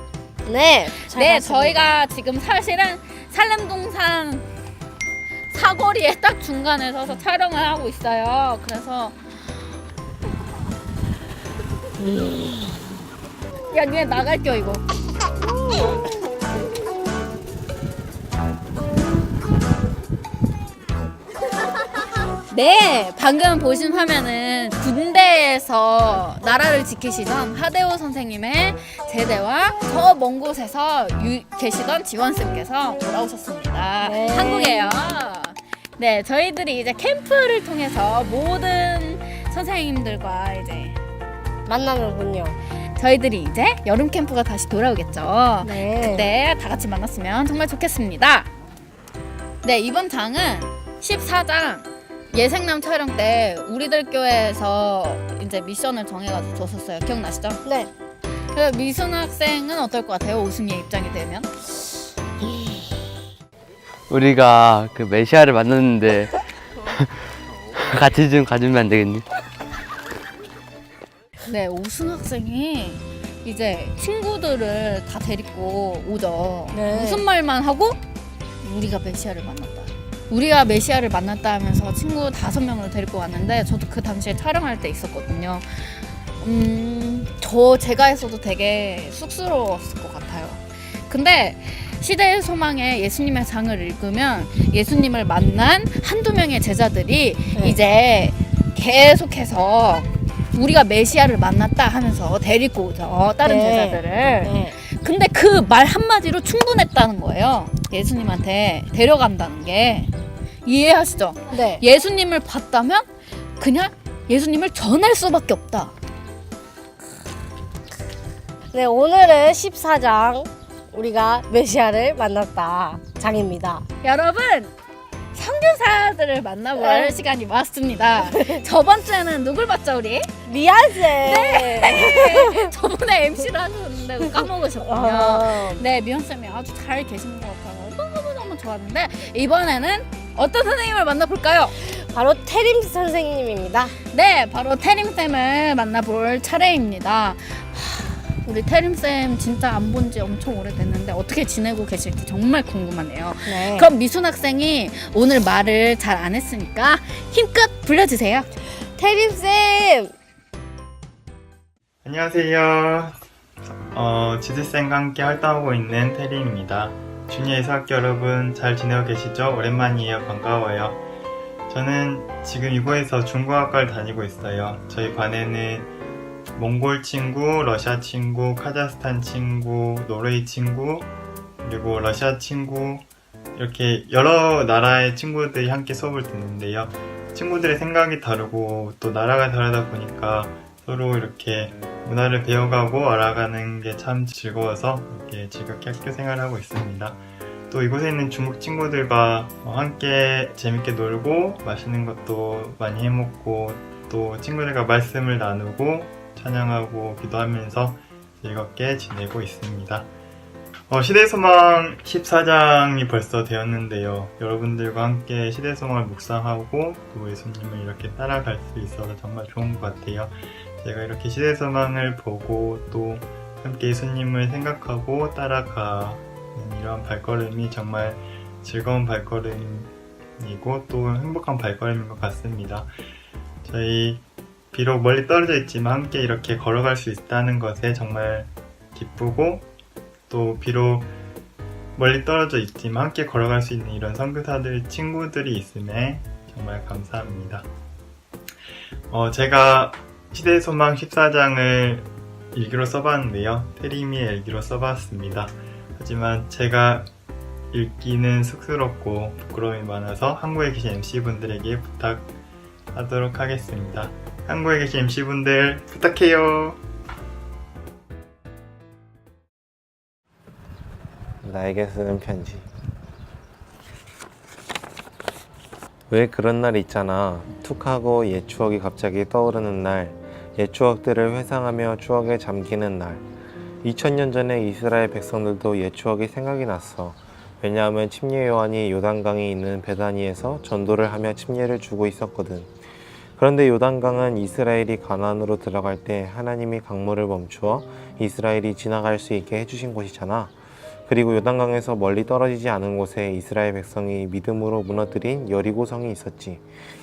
네. 잘 네 봤습니다. 저희가 지금 사실은 산림동산 사거리에 딱 중간에 서서 촬영을 하고 있어요. 그래서 야 니네 나갈게요 이거. 네, 방금 보신 화면은 군대에서 나라를 지키시던 하대호 선생님의 제대와 저 먼 곳에서 유- 계시던 지원쌤께서 돌아오셨습니다. 네. 한국에요. 네, 저희들이 이제 캠프를 통해서 모든 선생님들과 이제 만나는군요. 저희들이 이제 여름 캠프가 다시 돌아오겠죠. 네. 그때 다 같이 만났으면 정말 좋겠습니다. 네, 이번 장은 14장 예생남 촬영 때 우리들 교회에서 이제 미션을 정해가지고 줬었어요. 기억나시죠? 네. 그래서 미순 학생은 어떨 것 같아요? 오승희의 입장이 되면? 우리가 그 메시아를 만났는데 같이 좀 가주면 안 되겠니? 네, 오승 학생이 이제 친구들을 다 데리고 오죠. 네. 무슨 말만 하고 우리가 메시아를 만났다. 우리가 메시아를 만났다 하면서 친구 다섯 명을 데리고 왔는데 저도 그 당시에 촬영할 때 있었거든요. 음, 저 제가 했어도 되게 쑥스러웠을 것 같아요. 근데 시대의 소망에 예수님의 상을 읽으면 예수님을 만난 한두 명의 제자들이 네. 이제 계속해서 우리가 메시아를 만났다 하면서 데리고 오죠. 다른 네. 제자들을. 네. 근데 그 말 한마디로 충분했다는 거예요. 예수님한테 데려간다는 게. 이해하시죠? 네. 예수님을 봤다면 그냥 예수님을 전할 수밖에 없다. 네, 오늘은 14장 우리가 메시아를 만났다 장입니다. 여러분, 선교사들을 만나볼 네. 시간이 왔습니다. 저번 주에는 누굴 봤죠, 우리? 리안 쌤. 네. 저번에 MC를 하셨는데 까먹으셨군요. 어, 네, 미연 쌤이 아주 잘 계신 것 같아서 너무너무 좋았는데 이번에는 어떤 선생님을 만나볼까요? 바로 테림 선생님입니다. 네, 바로 태림쌤을 만나볼 차례입니다. 하, 우리 태림쌤 진짜 안 본 지 엄청 오래됐는데 어떻게 지내고 계실지 정말 궁금하네요. 네. 그럼 미순 학생이 오늘 말을 잘 안 했으니까 힘껏 불러주세요. 테림 쌤. 안녕하세요. 어, 지드쌤과 함께 활동하고 있는 테리입니다. 주니어 예수학교 여러분 잘 지내고 계시죠? 오랜만이에요. 반가워요. 저는 지금 이곳에서 중국학과를 다니고 있어요. 저희 반에는 몽골 친구, 러시아 친구, 카자흐스탄 친구, 노르웨이 친구, 그리고 러시아 친구, 이렇게 여러 나라의 친구들이 함께 수업을 듣는데요. 친구들의 생각이 다르고 또 나라가 다르다 보니까 서로 이렇게 문화를 배워가고 알아가는 게 참 즐거워서 이렇게 즐겁게 학교 생활을 하고 있습니다. 또 이곳에 있는 중국 친구들과 어, 함께 재밌게 놀고 맛있는 것도 많이 해먹고 또 친구들과 말씀을 나누고 찬양하고 기도하면서 즐겁게 지내고 있습니다. 어, 시대소망 14장이 벌써 되었는데요. 여러분들과 함께 시대소망을 묵상하고 또 예수님을 이렇게 따라갈 수 있어서 정말 좋은 것 같아요. 제가 이렇게 시대소망을 보고 또 함께 예수님을 생각하고 따라가는 이런 발걸음이 정말 즐거운 발걸음이고 또 행복한 발걸음인 것 같습니다. 저희 비록 멀리 떨어져 있지만 함께 이렇게 걸어갈 수 있다는 것에 정말 기쁘고 또 비록 멀리 떨어져 있지만 함께 걸어갈 수 있는 이런 선교사들 친구들이 있음에 정말 감사합니다. 어, 제가 시대의 소망 14장을 일기로 써봤는데요. 테리미의 일기로 써봤습니다. 하지만 제가 읽기는 쑥스럽고 부끄러움이 많아서 한국에 계신 MC분들에게 부탁하도록 하겠습니다. 한국에 계신 MC분들 부탁해요. 나에게 쓰는 편지. 왜 그런 날 있잖아. 툭 하고 옛 추억이 갑자기 떠오르는 날. 옛 추억들을 회상하며 추억에 잠기는 날. 2000년 전에 이스라엘 백성들도 옛 추억이 생각이 났어. 왜냐하면 침례 요한이 요단강이 있는 베다니에서 전도를 하며 침례를 주고 있었거든. 그런데 요단강은 이스라엘이 가나안으로 들어갈 때 하나님이 강물을 멈추어 이스라엘이 지나갈 수 있게 해주신 곳이잖아. 그리고 요단강에서 멀리 떨어지지 않은 곳에 이스라엘 백성이 믿음으로 무너뜨린 여리고성이 있었지.